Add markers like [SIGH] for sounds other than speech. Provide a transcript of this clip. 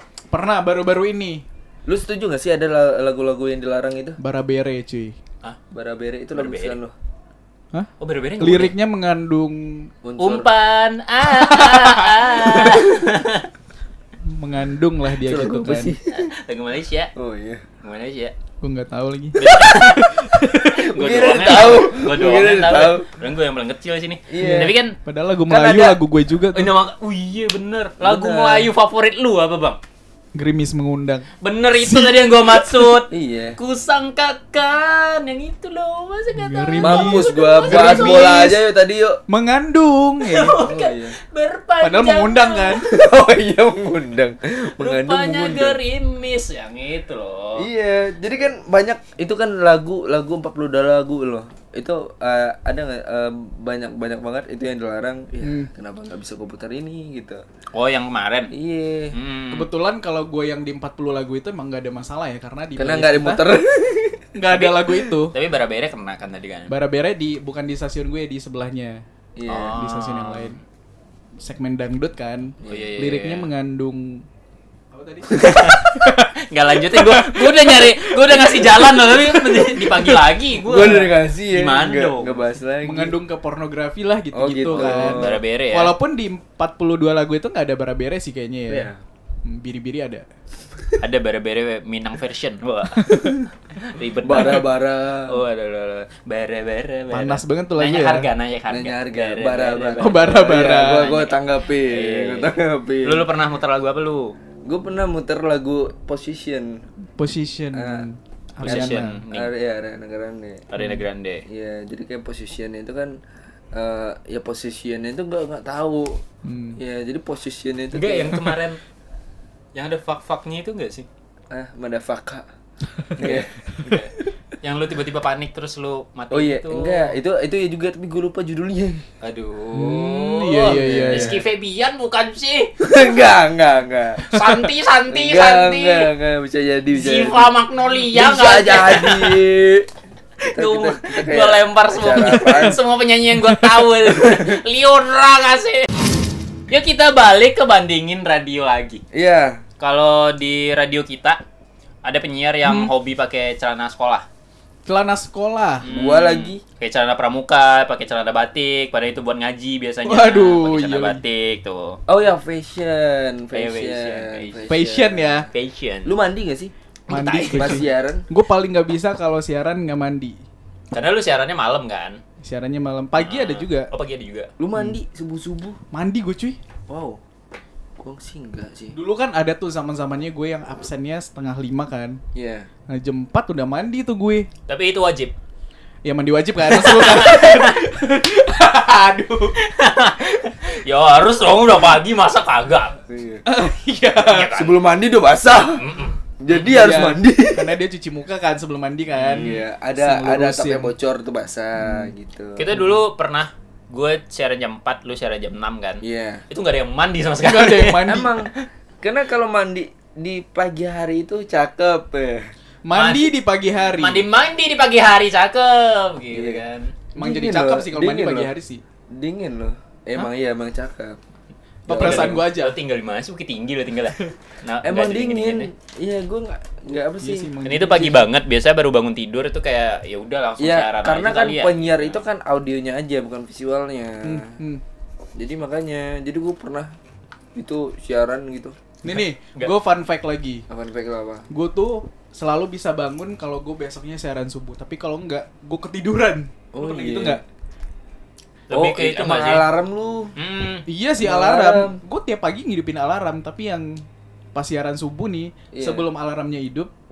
Pernah baru-baru ini Lu setuju nggak sih ada la- lagu-lagu yang dilarang itu? Barabere cuy. Ah, Nah. Barabere itu lagu Barabere. kesukaan lo. Hah? oh berbeda Liriknya mengandung Unsur. Umpan ah, ah, ah. mengandung lah dia Itu gitu lagu apa kan. sih? Lagu Malaysia. Oh iya. Lagu Malaysia. Gue nggak tahu [LAUGHS] lagi. Kan Gue Kira doang tahu. Gue Gua kira doang tahu. tahu. Orang gue yang paling kecil sini. Iya. Tapi kan Padahal lagu Kan Melayu ada- lagu gue juga ini tuh. maka, oh iya bener. Lagu Bener. Melayu favorit lu apa, Bang? Gerimis mengundang. Bener itu tadi yang gue maksud. Iya. Kusangkakan yang itu loh, masa nggak tahu? Ngeri Mampus gua Masa bahas nggak tahu? bola aja yuk tadi yuk. Mengandung [LAUGHS] ya. Oh, Oh, iya. Berpanjang. Padahal mengundang kan. [LAUGHS] Oh iya mengundang. Mengandung Rupanya mengundang. gerimis yang itu loh. Iya, jadi kan banyak itu kan lagu lagu 42 lagu loh. Itu eh, ada nggak eh, banyak banyak banget itu yang dilarang. Ya, Kenapa nggak bisa komputer ini gitu? Oh yang kemarin. Iya, Hmm. Kebetulan kalau gue yang di 40 lagu itu emang gak ada masalah ya karena di karena playlist nggak kita dimuter. nggak ada lagu itu. Tapi barabere kena kan tadi kan. Barabere di bukan di stasiun gue di sebelahnya. [LAUGHS] Iya. Di stasiun yang lain. Segmen dangdut kan. Oh, iya, iya, Liriknya iya. mengandung apa tadi? Gak lanjutin gue, gue udah nyari, gue udah ngasih jalan loh tapi dipanggil lagi gue. Gua udah dikasih ya. Gimana nggak- dong? nggak bahas lagi. mengandung ke pornografi lah Oh, gitu-gitu gitu. kan. Barabere ya. Walaupun di 42 lagu itu nggak ada barabere sih kayaknya ya. Iya. Hmm, Biri-biri ada. Ada barabere Minang version. Wah. [LAUGHS] Ribet banget. bara-bara. Oh, ada ada ada. Bare bare bare. Panas banget tuh lagu nanya ya. harga, nanya iya, harga. Nanya harga, Bare, bara-bara. Oh, bara-bara. Iya, Gua gua tanggapin, Iya, iya. gua tanggapin. Lu lu pernah muter lagu apa lu? Gua pernah muter lagu Position. Position. Eh, Ariana. Position. Nih. Area area negara nih. Ariana Grande. Iya, jadi kayak positionnya itu kan eh ya positionnya itu nggak nggak tahu. Hmm. Ya, jadi positionnya itu Enggak kayak- yang kemarin yang ada fak-faknya itu enggak sih? ah madafaka. [LAUGHS] Iya. [LAUGHS] Enggak. yang lu tiba-tiba panik terus lu mati Oh iya, itu. enggak, itu itu ya juga tapi gue lupa [LAUGHS] judulnya. Aduh. Hmm, iya, iya, iya, iya. Rizky Febian bukan sih? enggak, enggak, enggak. [LAUGHS] Santi Santi Enggak, Santi. enggak, Iya. enggak, bisa jadi, bisa Ziva jadi. Magnolia Bisa enggak [LAUGHS] sih? jadi. Kita- Gue iya. kita- kita gue kayak lempar semua acara [LAUGHS] penyanyi, apaan? semua penyanyi yang gue [LAUGHS] tahu. Liora nggak sih? Yuk kita balik ke bandingin radio lagi. Iya. Kalau di radio kita ada penyiar Hmm. yang hobi pakai celana sekolah. Celana sekolah. Hmm. Gua lagi Pakai celana pramuka, pakai celana batik, padahal itu buat ngaji biasanya. Waduh, pakai celana iya lagi. batik tuh. Oh ya fashion, Kayak fashion, Eh, fashion, fashion. Fashion ya. Fashion. Lu mandi gak sih? Mandi. Pas ya. siaran? Gue paling nggak bisa kalau siaran nggak mandi. Karena lu siarannya malam kan? Siarannya malam. Pagi ada juga. Oh, pagi ada juga. Lu Hmm. mandi subuh-subuh? Mandi gue cuy. Wow. Gua sih enggak sih. Dulu kan ada tuh zaman-zamannya gue yang absennya setengah lima kan. Iya. Nah, jam 4 udah mandi tuh gue. Tapi itu wajib. [LAUGHS] Ya mandi wajib [LAUGHS] kan. Maksud lu Iya, kan? Aduh. [LAUGHS] ya harus dong udah pagi masa kagak. [LAUGHS] Iya. Sebelum mandi udah basah. Jadi harus Iya, mandi. Karena dia cuci muka kan sebelum mandi kan. Iya, ada Sebelum Hmm. ada lurusin. tapnya bocor tuh basah gitu. Kita dulu pernah gue siaran jam 4, lu siaran jam 6 kan? Iya. Itu gak ada yang mandi sama sekali. Nggak ada yang mandi. Emang karena kalau mandi di pagi hari itu cakep ya. mandi di pagi hari. Mandi-mandi di pagi hari cakep gitu Iya. kan. Emang jadi Dingin cakep loh, sih kalau mandi dingin pagi loh. hari sih. Dingin loh. Emang iya emang cakep. Apa perasaan gue aja? Lu tinggal di mana sih? Bukit Tinggi lu tinggal. Nah, Emang nggak dingin. ada dingin-dinginnya. Iya, gua nggak nggak apa Iya sih. sih, emang Dan itu pagi banget, biasanya baru bangun tidur itu kayak ya udah langsung Iya, siaran karena aja kan kali ya. penyiar itu kan audionya aja bukan visualnya. Hmm. Jadi makanya, jadi gue pernah itu siaran gitu. Nih nih, gue fun fact lagi. Apaan fake lo apa? Gue tuh selalu bisa bangun kalau gue besoknya siaran subuh. Tapi kalau enggak, gue ketiduran. Oh, Lu pernah iya. gitu enggak? Lebih oh, ke itu emang nggak sih? alarm lu. Hmm. Iya sih Alarm. alarm. Gue tiap pagi ngidupin alarm, tapi yang pas siaran subuh nih, Iya. sebelum alarmnya hidup,